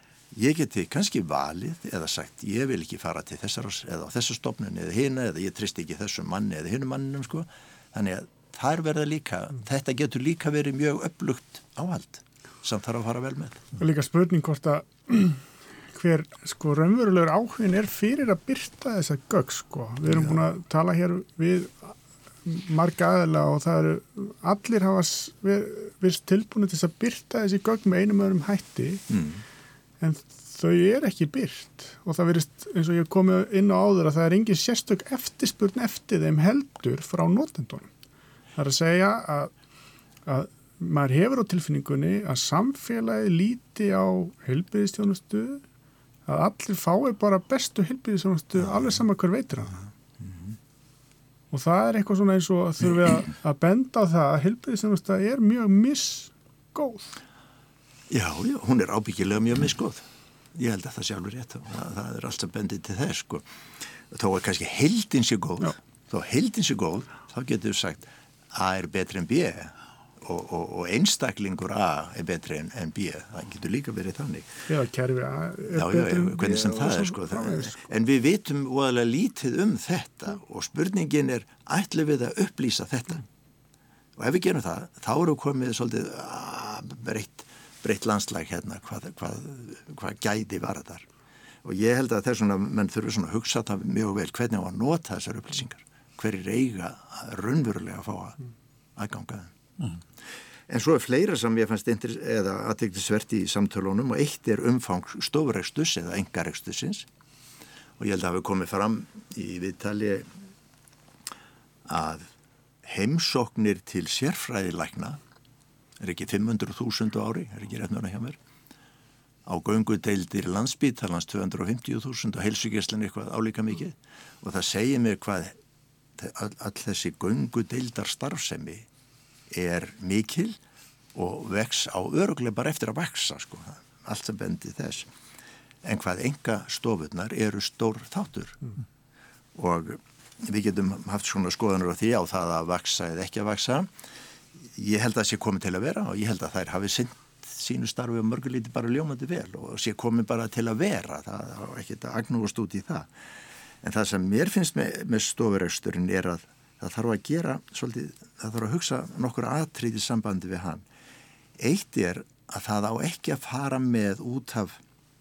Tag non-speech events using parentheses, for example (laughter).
ég geti kannski valið eða sagt ég vil ekki fara til þessar eða á þessu stofnun eða hina eða ég trist ekki þessum manni eða hinu manninum sko. Þannig að þar verða líka þetta getur líka verið mjög upplugt áhald sem þarf að fara vel með. Og líka spurning hvort að (clears throat) hver sko raunverulegur áhugin er fyrir að byrta þessa gögg sko við erum Já. búin að tala hér við marga aðela og það eru allir hafa verið tilbúinu til að byrta þessi gögn með einum öðrum hætti mm. en þau er ekki byrt og það verist eins og ég komi inn á áður að það er engin sérstök eftirspurn eftir þeim heldur frá notendunum. Það er að segja að, að maður hefur á tilfinningunni að samfélagi líti á helbyrðistjónustu að allir fái bara bestu helbyrðistjónustu alveg saman hver veitur að það og það er eitthvað svona eins og þurfum við að, (clears throat) að benda á það að helbriðisþjónusta er mjög misgóð. Já, já, hún er ábyggilega mjög misgóð. Ég held að það sjálfur rétt það, það er allt sem bendið til þess sko. þá er kannski heldinsi góð já. þá heldinsi góð, þá getur við sagt A er betri en B og, og, og einstaklingur A er betri en, en B, það getur líka verið þannig. Já, kerfi A er betri hvernig sem það er sko sko. en við vitum óalega lítið um þetta og spurningin er ætlu við að upplýsa þetta? Og ef við gerum það, þá eru við komið svolítið að, breytt, breytt landslæg hérna, hvað, hvað, hvað gæti var þar. Og ég held að þess að menn þurfi svona að hugsa það mjög vel hvernig á að nota þessar upplýsingar. Hverjir eiga raunverulega að fá að aðganga það mm. En svo er fleira sem ég fannst eða aðteglisvert í samtölunum og eitt er umfang stofurekstus eða engarekstusins og ég held að hafa komið fram í viðtali að heimsóknir til sérfræðilækna er ekki 500.000 ári, er ekki rétt núna hjá mér á göngudeildir landsbítalans 250.000 og heilsugjæslan eitthvað álíka mikið og það segir mér hvað all, all þessi göngudeildar starfsemi er mikil og vex á öruglega bara eftir að vexa sko, allt sem bendi þess. En hvað enga stofurnar eru stór þáttur. Mm. og við getum haft svona skoðanur á því á það að vaksa eða ekki að vaksa ég held að það sé komið til að vera og ég held að þær hafi synd sínu starfi og mörgulíti bara ljómandi vel og sé komið bara til að vera. Það er ekki að agnúast út í það. En það sem mér finnst með, með stofuregsturinn er að það þarf að gera svolítið, það þarf að hugsa nokkur aðtrýði sambandi við hann. Eitt er að það á ekki að fara með út af